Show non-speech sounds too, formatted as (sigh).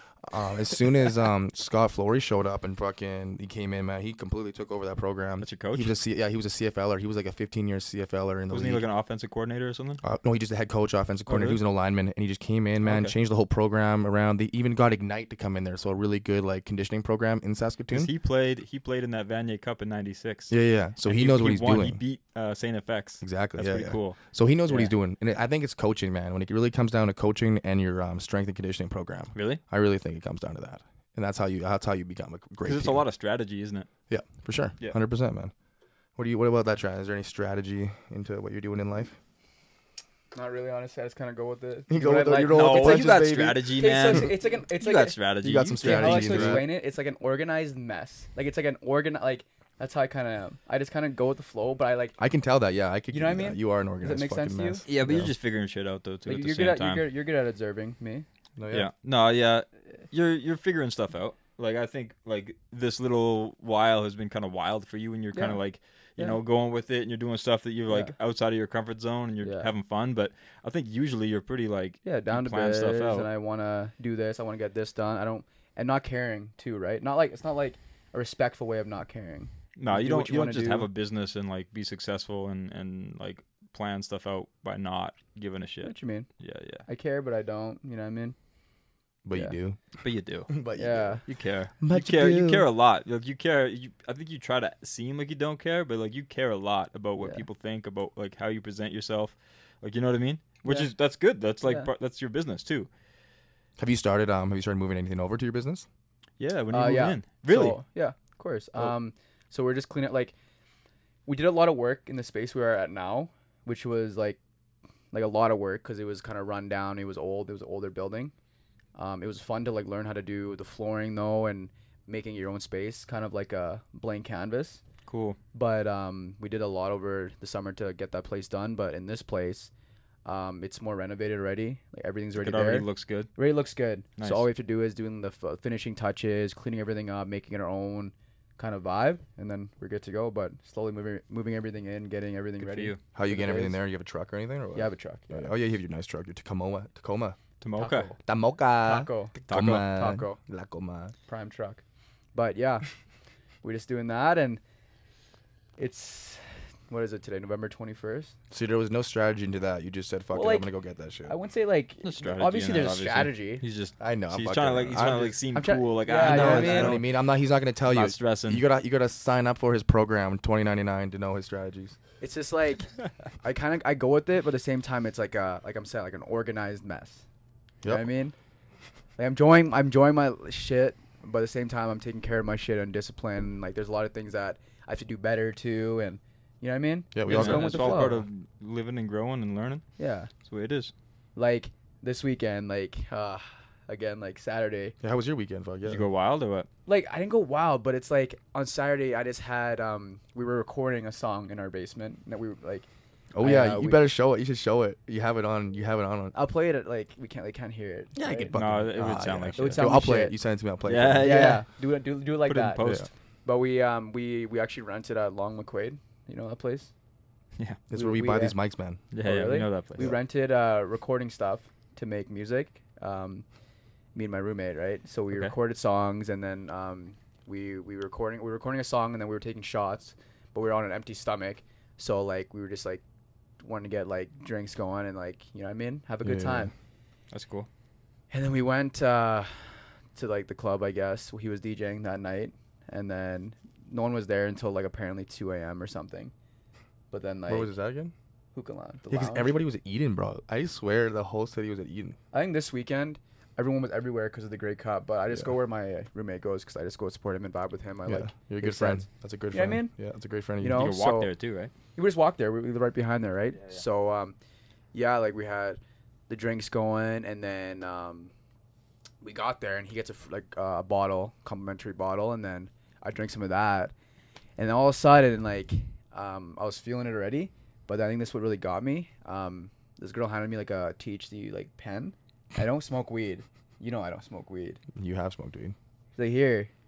Um, as soon as um (laughs) Scott Flory showed up and fucking he came in, man, he completely took over that program. That's your coach? He was a C- yeah, he was a CFLer. He was like a 15 year CFLer er in the Wasn't he league. like an offensive coordinator or something? uh, no, he just the head coach, offensive coordinator. really? He was an old lineman, and he just came in, man, Okay. changed the whole program around. They even got Ignite to come in there, so a really good like conditioning program in Saskatoon. 'Cause he played he played in that Vanier Cup in '96. yeah, yeah, yeah. So And he, knows what he's won. doing. He beat uh, Saint FX. Exactly. That's yeah, pretty yeah. cool. So he knows what Yeah. he's doing, and it, I think it's coaching, man. When it really comes down to coaching and your um, strength and conditioning program, Really? I really think it comes down to that, and that's how you that's how you become a great. Because it's a team. lot of strategy, isn't it? Yeah, for sure. Yeah. hundred percent, man. What do you? What about that, Tran? Is there any strategy into what you're doing in life? Not really, honestly. I just kind of go with it. (laughs) You Do go what with I it, you roll do with what the I punches, do. you got baby. strategy, Okay, so it's, it's like an it's you like got a- strategy. You got some Yeah, I'll strategy actually into that. explain it. It's like an organized mess. Like it's like an organ. Like that's how I kind of am. I just kind of go with the flow, but I like. I can tell that. Yeah, I could. You know give what I that. mean? You are an organized make fucking sense to you? mess. Yeah, but you're just figuring shit out though too like, at the you're same good at time. you're good you're good at observing me. No, yeah. No, yeah. You're you're figuring stuff out. Like I think like this little while has been kind of wild for you and you're kind Yeah. of like you Yeah. know going with it and you're doing stuff that you're like Yeah. outside of your comfort zone and you're Yeah. having fun, but I think usually you're pretty like Yeah, down to plan biz, stuff out. and I want to do this. I want to get this done. I don't and not caring too, right? Not like it's not like a respectful way of not caring. no, you you do don't what you, you don't wanna just have do. a business and like be successful and and like plan stuff out by not giving a You know shit. what you mean? Yeah, yeah. I care, but I don't. You know what I mean? but Yeah. (laughs) you But you do. do. but you Yeah. You care. But you you care. You, do. care a lot. Like you care. You, I think you try to seem like you don't care, but like you care a lot about what Yeah. people think about like how you present yourself. Like you know what I mean? Which Yeah. is that's good. That's like Yeah. part, that's your business too. Have you started? Um, have you started moving anything over to your business? Yeah. When you Uh, move yeah. in, really? Oh. So, yeah, of course. Um, so we're just cleaning up. Like, we did a lot of work in the space we are at now, which was like, like a lot of work because it was kind of run down. It was old. It was an older building. Um, it was fun to like learn how to do the flooring though and making your own space, kind of like a blank canvas cool. but um, we did a lot over the summer to get that place done. But in this place, um, it's more renovated already. Like everything's already It there. already Already, looks good. looks good. Nice. So all we have to do is doing the f- uh, finishing touches, cleaning everything up, making it our own kind of vibe, and then we're good to go. But slowly moving moving everything in, getting everything Good ready. for you. How you It get everything is. there? You have a truck or anything? Or what? Yeah, I have a truck. Yeah, yeah. Oh yeah, you have your nice truck. Your Tacoma. Tacoma. Tomoka. Taco. Tamoca. Taco. Tacoma. Taco. La coma. prime truck. (laughs) But yeah, we're just doing that, and it's what is it today? November twenty first. So there was no strategy into that. You just said, "Fuck Well, it, like, I'm gonna go get that shit." I wouldn't say like No strategy obviously in it, there's obviously. a strategy. He's just. I know. I'm he's fucking- trying to like. He's I'm trying to like just- seem I'm try- cool. Like Yeah, I you know. know what I I mean? know what I don't- mean. I'm not. He's not gonna tell Not you. stressing. You gotta. You gotta sign up for his program. Twenty ninety nine to know his strategies. It's (laughs) just like I kind of I go with it, but at the same time, it's like a like I'm saying like an organized mess. You know what I Yep. mean? Like I'm enjoying I'm enjoying my shit, but at the same time, I'm taking care of my shit and discipline. and, Like there's a lot of things that I have to do better too, and you know what I mean? Yeah, we Yeah, all Just go going man, with It's the all flow. part of living and growing and learning. yeah. That's the way it is. Like this weekend, like uh, again, like Saturday. Yeah, how was your weekend? Fuck yeah. Did you go wild or what? Like I didn't go wild, but it's like on Saturday I just had um we were recording a song in our basement that we were like oh I, yeah, uh, you we- better show it. You should show it. You have it on. You have it on. I'll play it at like we can't like can't hear it. Yeah, I right? could No, fucking- it would Ah, sound yeah. like It would shit. sound Yo, I'll like play it. shit. You send it to me. I'll play Yeah, it. yeah, yeah. Do it, do, do it like Put it in that. post. But we um we we actually rented a Long McQuaid. You know that place? Yeah. That's We- where we we, buy uh, these mics, man. Yeah, Oh, yeah, we really? know that place. We Yeah. rented uh, recording stuff to make music. Um, me and my roommate, right? So we Okay. recorded songs, and then um, we we were recording we were recording a song, and then we were taking shots, but we were on an empty stomach. So like we were just like wanting to get like drinks going and like you know what I mean have a good Yeah. time. That's cool. And then we went uh, to like the club, I guess. He was DJing that night, and then no one was there until like apparently 2 a.m. or something. But then like Where was that again? hookah lounge, the Because lounge. everybody was at Eden, bro. I swear the whole city was at Eden. I think this weekend everyone was everywhere because of the Great Cup. But I just Yeah. go where my uh, roommate goes because I just go support him and vibe with him. I yeah, like you're a makes good friend. sense. That's a good You know what I friend. mean? Yeah, that's a great friend. of You Eden. know? You can walk Oh, so- there too, right? we just walked there. We were right behind there, right? So, um, yeah, like we had the drinks going, and then um, we got there, and he gets a f- like uh, a bottle, complimentary bottle, and then I drink some of that, and then all of a sudden, like um, I was feeling it already, but I think this what really got me. Um, this girl handed me like a THC like pen. I don't smoke weed. You know I don't smoke weed. you have smoked weed. She's like, here,